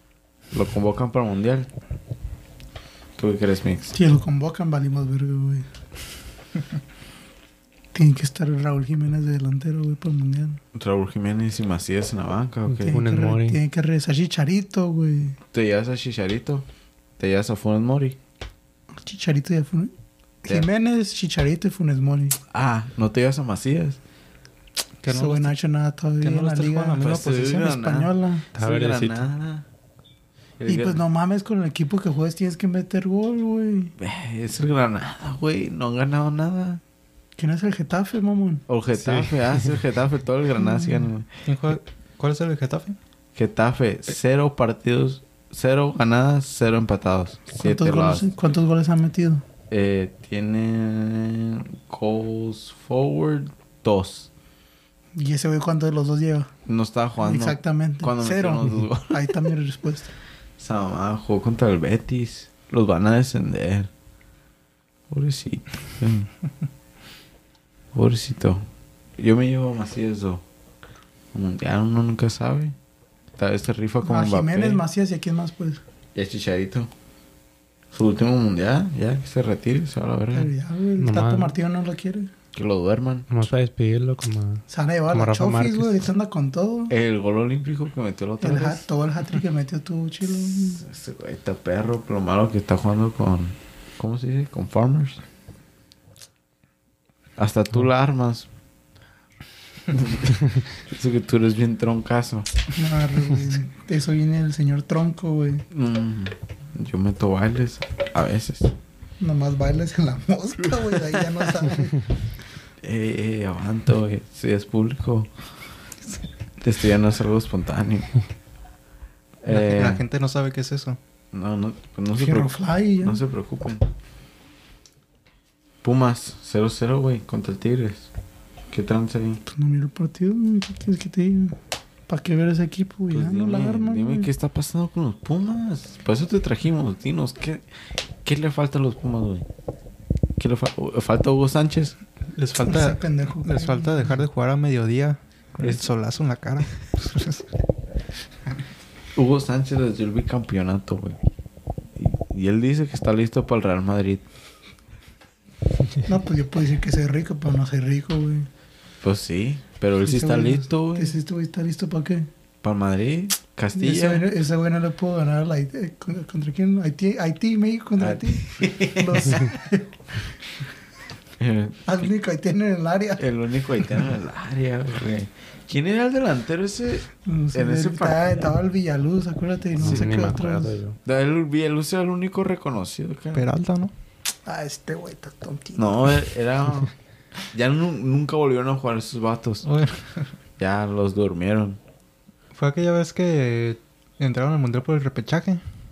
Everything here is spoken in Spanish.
Lo convocan para el mundial. ¿Tú qué crees, Mix? Si lo convocan, valimos verga, güey. Tiene que estar Raúl Jiménez de delantero, güey, para el mundial. Raúl Jiménez y Macías en la banca, ¿o qué? Tiene, Funes que re- Mori. tiene que regresar Chicharito, güey. ¿Te llevas a Chicharito? ¿Te llevas a Funes Mori? Chicharito y a Funes. Ya. Jiménez, Chicharito y Funes Mori. Ah, ¿no te llevas a Macías? Que no Ese güey no ha hecho nada todavía que en no lo la está liga. jugando a la Pues, misma posición. sí, española. Está Sí, verdecito. Granada. El Y pues Gran- no mames, con el equipo que juegas tienes que meter gol, güey. Eh, Es el Granada, güey. No han ganado nada. ¿Quién es el Getafe, mamón? O Getafe. Ah, sí, el Getafe. Todo el Granada sí ganó. ¿Quién juega- ¿Cuál es el de Getafe? Getafe, cero partidos, cero ganadas, cero empatados. ¿Cuántos Siete goles, lados. ¿Cuántos goles han metido? Eh, tiene goals forward, dos. Y ese güey, ¿cuántos de los dos lleva? No estaba jugando. Exactamente. Cuando Cero. metieron los dos goles. Ahí está mi respuesta. Esa mamá jugó contra el Betis. Los van a descender. Pobrecito. güey. Pobrecito. Yo me llevo a Macías do. Mundial uno nunca sabe. Tal vez se rifa como A Mbappé. Jiménez, Macías y a quién más, pues. Y a Chicharito. Su último mundial, ya que se retire, se va a la verga. Pero ya, güey, el No Tato mames. Martino no lo quiere. Que lo duerman. Nomás para despedirlo como... Se van a llevar Como la Rafa Chofis, Márquez. güey. Ahorita anda con todo. El gol olímpico que metió la otra El hat, vez. todo el hat que metió tu chilo. Ese güey está perro, pero lo malo que está jugando con. ¿Cómo se dice? Con Farmers. Hasta tú la armas. Eso que tú eres bien troncazo. No, arre, güey. De Eso viene el señor Tronco, güey. Mm, Yo meto bailes a veces. Nomás bailes en la mosca, güey. de Ahí ya no sabe. Eh, eh, avanto, güey. Si es público. Esto ya no es algo espontáneo. La, Eh, la gente no sabe qué es eso. No, no, pues no se Fierro preocupen. Fly, ya. No se preocupen. Pumas, 0-0, güey, contra el Tigres. ¿Qué trance ahí? Pues no miro el partido, güey. ¿Qué quieres que te diga? ¿Para qué ver ese equipo, güey? Pues ya no dime, la arman, dime güey. qué está pasando con los Pumas. Por eso te trajimos, dinos, ¿qué, qué le falta a los Pumas, güey? ¿Qué le fa- o- falta a Hugo Sánchez? Les Ese falta, pendejo, güey. les falta dejar de jugar a mediodía. Con el Es- solazo en la cara. Hugo Sánchez les dio el bicampeonato, güey. Y, y él dice que está listo para el Real Madrid. No, pues yo puedo decir que soy rico, pero no soy rico, güey. Pues sí, pero él sí Ese está güey- listo, güey. Ese este güey está listo para qué? Para el Madrid, Ese Castilla. güey, ese güey no le puedo ganar a la Haití- eh, ¿Contra, contra quién? Haití, Haití, México contra Haití. Haití. Los, Eh, al único haitiano en el área. El único haitiano en el área, güey. ¿Quién era el delantero ese? No sé, en ese estaba, partido. estaba el Villaluz, acuérdate, y no Sí, sé ni qué me otro. acuerdo yo. El Bielus era el único reconocido, cara. Peralta, ¿no? Ah, este güey está tontito. No, era. Ya nu- nunca volvieron a jugar esos vatos. Oye, Ya los durmieron. fue aquella vez que entraron al mundial por el repechaje.